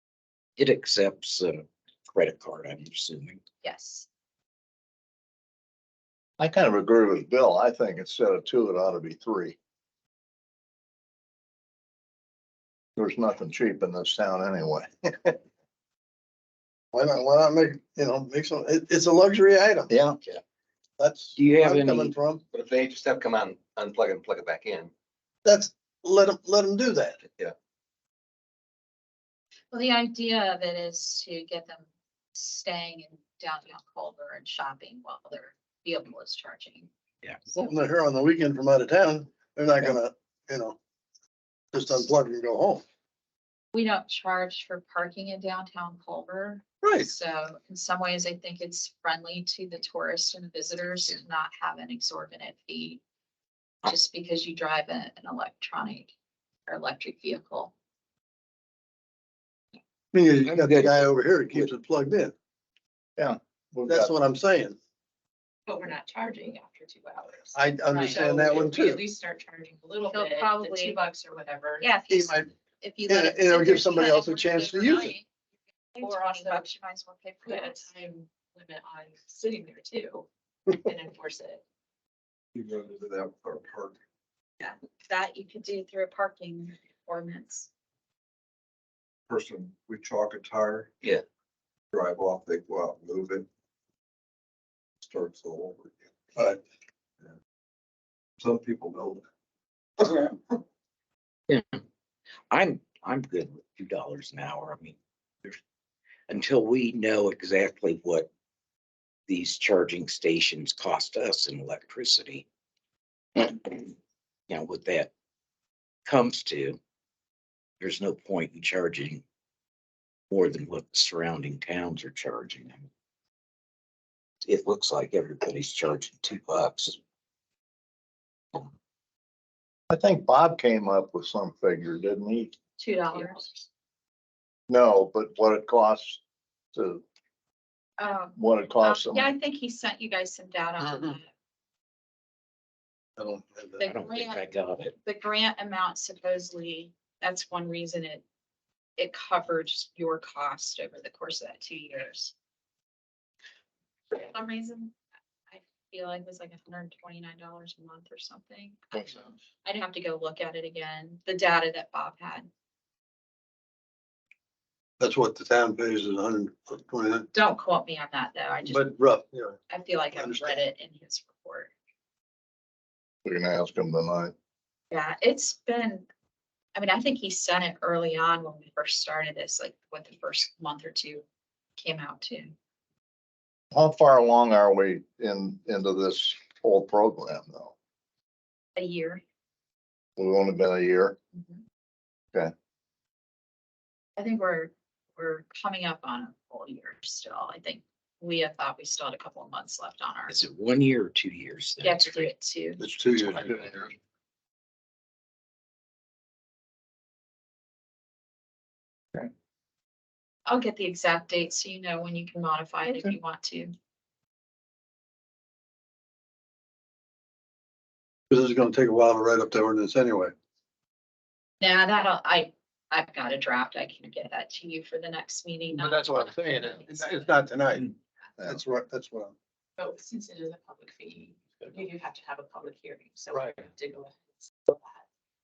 It accepts a credit card, I'm assuming. yes. I kind of agree with Bill. I think instead of two, it ought to be three. There's nothing cheap in this town anyway. Why not, why not make, you know, make some, it, it's a luxury item. Yeah. That's. Do you where have I'm Coming any, from, But if they just have come out and unplug it and plug it back in, that's, let them, let them do that. yeah, Well, the idea of it is to get them staying in downtown Culver and shopping while their vehicle is charging. Yeah. When they're here on the weekend from out of town, they're not Yeah. gonna, you know, just unplug and go home. We don't charge for parking in downtown Culver. Right. So in some ways, I think it's friendly to the tourists and visitors to not have an exorbitant fee. Just because you drive a- an electronic or electric vehicle. I mean, you I'm got the good. guy over here that keeps it plugged in. We've That's got- what I'm saying. But we're not charging after two hours. I understand that So one if we At too. least start charging a little He'll bit, the probably- two bucks or whatever. Yeah. He might, If you Yeah, let it. and it'll sit give there somebody else a overnight, chance to use it. pay Or 20 also- bucks, You might as well pay for Put a it. time limit on sitting there too and enforce it. you go to that for park. That you could do through a parking ordinance. person, we chalk a tire. Yeah. Drive off, they go out, move it. Starts all over again. Right. Yeah. Some people know I'm, I'm good with two dollars an hour. I mean, there's, until we know exactly what these charging stations cost us in electricity. You know, what that comes to, there's no point in charging more than what the surrounding towns are charging. It looks like everybody's charging two bucks. I think Bob came up with some figure, didn't he? Two dollars. No, but what it costs to, Um, what it costs them. yeah, I think he sent you guys some data on Mm-hmm. that. I don't have that. I don't think I got it. the grant amount supposedly, that's one reason it, it covers your cost over the course of that two years. For some reason, I feel like it was like hundred and twenty-nine dollars a month or something. I don't know. I'd have to go look at it again, the data that Bob had. That's what the town pays is hundred twenty-nine, Don't quote me on that, though. I just, but rough, yeah. I feel like I've read understand. it in his report. We're gonna ask him tonight. Yeah, it's been, I mean, I think he sent it early on when we first started this, like what the first month or two came out to. How far along are we in, into this whole program though? a year. We've only been a year. Okay. Mm-hmm. I think we're, we're coming up on a full year still. I think we had thought we still had a couple of months left on ours. Is it one year or two years? then? You have to do it too. It's two years. I'll get the exact date so you know when you can modify it if you want to. This is gonna take a while to write up the ordinance anyway. Now that'll, I, I've got a draft. I can get that to you for the next meeting. not- not tonight. Yeah. That's right, that's what I'm. But since it is a public fee, you do have to have a public hearing, so. we Right. have To go ahead. and settle that.